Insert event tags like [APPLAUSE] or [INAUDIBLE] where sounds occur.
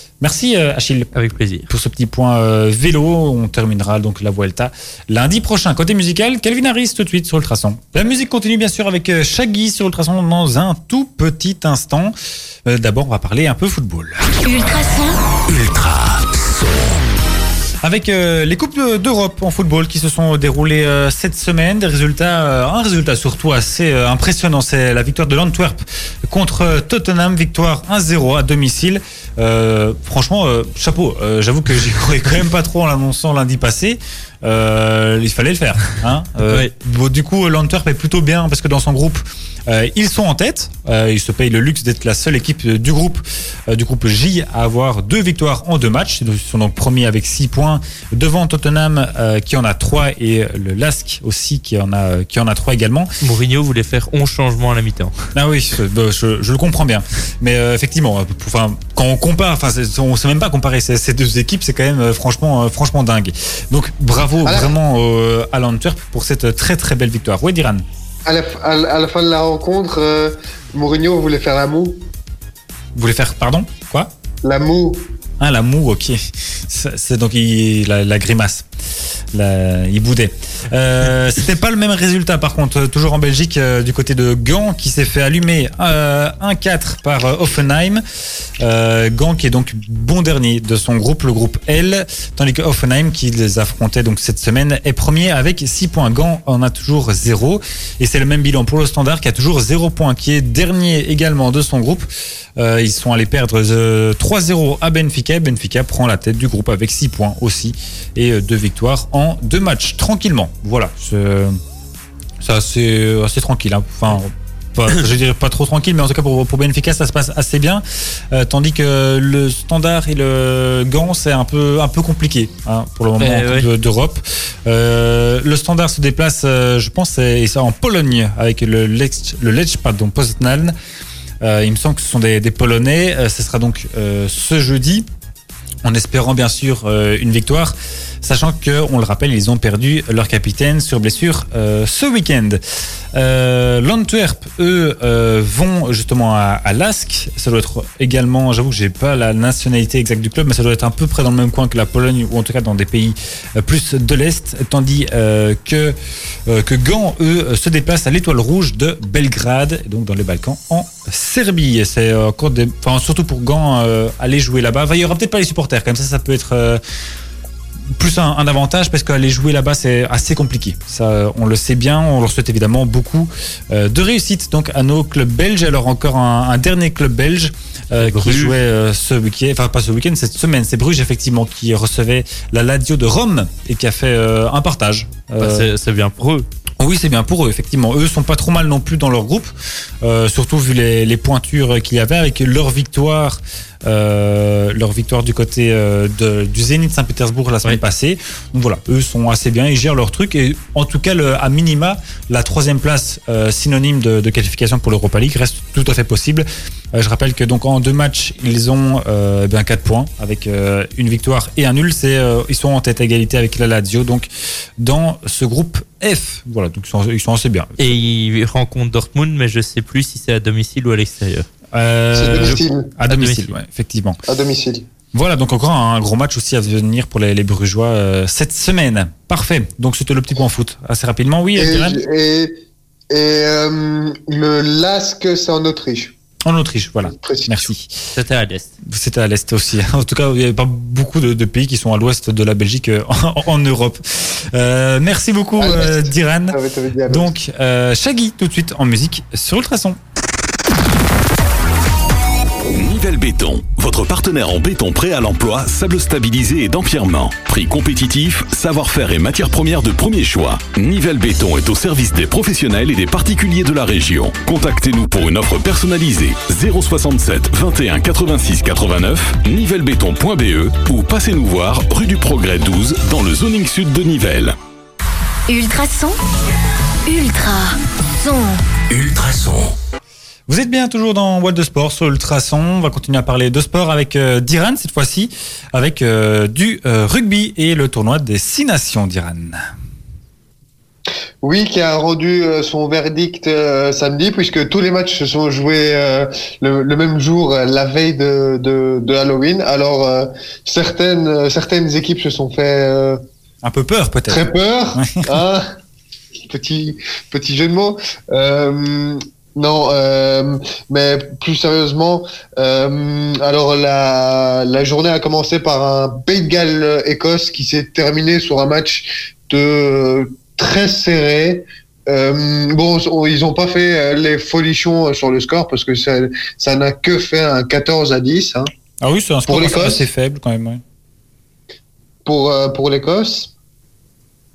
Merci euh, Achille Avec plaisir. pour ce petit point euh, vélo. On terminera donc la Vuelta lundi prochain. Côté musical, Calvin Harris tout de suite sur Ultrason. La musique continue bien sûr avec euh, Shaggy sur Ultrason dans un tout petit instant. Euh, D'abord, on va parler un peu football. Ultrason, Ultra son. Avec euh, les coupes de- d'Europe en football qui se sont déroulées euh, cette semaine, des résultats, euh, un résultat surtout assez impressionnant, c'est la victoire de l'Antwerp contre Tottenham, victoire 1-0 à domicile. Franchement, chapeau. J'avoue que [LAUGHS] j'y croyais quand même pas trop en l'annonçant lundi passé. Euh, il fallait le faire. Hein [LAUGHS] Euh, bon, du coup, l'Antwerp est plutôt bien parce que dans son groupe, euh, ils sont en tête. Ils se payent le luxe d'être la seule équipe du groupe, du groupe J, à avoir deux victoires en deux matchs. Ils sont donc premiers avec six points devant Tottenham qui en a trois et le Lask aussi qui en a qui en a trois également. Mourinho voulait faire 11 changements à la mi-temps. Ah oui, je, je- je le comprends bien. Mais effectivement, enfin, quand on compare, enfin, on sait même pas comparer ces, ces deux équipes, c'est quand même euh, franchement, euh, franchement dingue. Donc bravo À vraiment euh, à l'Antwerp pour cette très très belle victoire. Oui, Diran. À la, à la- à la fin de la rencontre, euh, Mourinho voulait faire la moue. Voulez faire pardon? Quoi? La moue. Ah la moue, ok. C'est c'est donc il- la, la grimace. Il boudait. Euh, [LAUGHS] c'était pas le même résultat par contre, euh, toujours en Belgique, euh, du côté de Gand qui s'est fait allumer 1-4 par Offenheim. Gand qui est donc bon dernier de son groupe, le groupe L, tandis que Offenheim qui les affrontait donc cette semaine est premier avec 6 points. Gand en a toujours 0 et c'est le même bilan pour le Standard qui a toujours 0 points, qui est dernier également de son groupe. ils sont allés perdre 3-0 à Benfica. Benfica prend la tête du groupe avec 6 points aussi et 2 en deux matchs, tranquillement. Voilà, c'est assez, tranquille. Hein. Enfin, pas, je dirais pas trop tranquille, mais en tout cas pour, pour Benfica, ça se passe assez bien. Euh, tandis que le Standard et le Gant, c'est un peu, un peu compliqué hein, pour le moment eh d'Europe. Euh, le Standard se déplace, euh, je pense, et ça en Pologne avec le Lech, le Lech pardon, Poznan. il me semble que ce sont des Polonais. ce sera donc ce jeudi en espérant bien sûr euh, une victoire, sachant que, on le rappelle, ils ont perdu leur capitaine sur blessure euh, ce week-end. Euh, L'Antwerp, eux, euh, vont justement à, à Lask. Ça doit être également, j'avoue que j'ai pas la nationalité exacte du club, mais ça doit être à peu près dans le même coin que la Pologne, ou en tout cas dans des pays plus de l'Est, tandis que, que Gand, eux, se déplacent à l'Étoile Rouge de Belgrade, donc dans les Balkans, en Serbie. C'est surtout pour Gand, aller jouer là-bas. Enfin, il y aura peut-être pas les supporters, comme ça, ça peut être euh, plus un, un avantage parce qu'aller jouer là-bas c'est assez compliqué. Ça, euh, on le sait bien. On leur souhaite évidemment beaucoup euh, de réussite donc à nos clubs belges. Alors encore un, un dernier club belge euh, qui jouait euh, ce week-end, enfin pas ce week-end, cette semaine. C'est Bruges effectivement qui recevait la Lazio de Rome et qui a fait un partage. Bah, c'est- bien pour eux. oui, c'est bien pour eux, effectivement. Eux sont pas trop mal non plus dans leur groupe, surtout vu les, les pointures qu'il y avait avec leur victoire, euh, leur victoire du côté euh, de- du Zénith Saint-Pétersbourg la semaine Oui. passée. Donc voilà, eux sont assez bien, ils gèrent leur truc et en tout cas, le, à minima, la troisième place euh, synonyme de, de qualification pour l'Europa League reste tout à fait possible. Je rappelle que donc en deux matchs, ils ont eh bien quatre points avec une victoire et un nul. C'est ils sont en tête à égalité avec la Lazio, donc dans ce groupe F. Voilà, donc ils sont, ils sont assez bien. Et ils rencontrent Dortmund, mais je sais plus si c'est à domicile ou à l'extérieur. Euh, à domicile. À domicile, ouais, effectivement. À domicile. Voilà, donc encore un gros match aussi à venir pour les, les Brugeois euh, cette semaine. Parfait. Donc c'était le petit point foot. Assez rapidement, oui, Et, Diran et, et euh, le LASK, c'est en Autriche. En Autriche, voilà. Précision. Merci. C'était à l'Est. C'était à l'est aussi. [LAUGHS] En tout cas, il n'y a pas beaucoup de, de pays qui sont à l'ouest de la Belgique euh, [LAUGHS] en, en Europe. Euh, merci beaucoup, euh, Diran. Ah. Donc, euh, Shaggy, tout de suite en musique sur Ultrason. Béton, votre partenaire en béton prêt à l'emploi, sable stabilisé et d'empierrement. Prix compétitif, savoir-faire et matières premières de premier choix. Nivelle Béton est au service des professionnels et des particuliers de la région. Contactez-nous pour une offre personnalisée 067 21 86 89 nivellebéton.be ou passez-nous voir rue du Progrès 12 dans le zoning sud de Nivelles. Ultrason. Ultra. Son. Ultrason. Vous êtes bien toujours dans Wall de Sport sur Ultrason. On va continuer à parler de sport avec euh, Diran cette fois-ci, avec euh, du euh, rugby et le tournoi des Six Nations, Diran. Oui, qui a rendu euh, son verdict samedi, puisque tous les matchs se sont joués le, le même jour, la veille de, de, de Halloween. Alors, certaines, certaines équipes se sont fait Un peu peur peut-être. très peur. [LAUGHS] Hein. petit, petit jeu de mots. Euh, non, euh, mais plus sérieusement, euh, alors la, la journée a commencé par un Pays de Galles-Écosse qui s'est terminé sur un match de très serré. Euh, bon, ils n'ont pas fait euh, les folichons sur le score parce que ça ça n'a que fait un 14 à 10 hein, Ah oui, c'est un score Pour assez faible quand même. ouais. pour, euh, pour l'Écosse.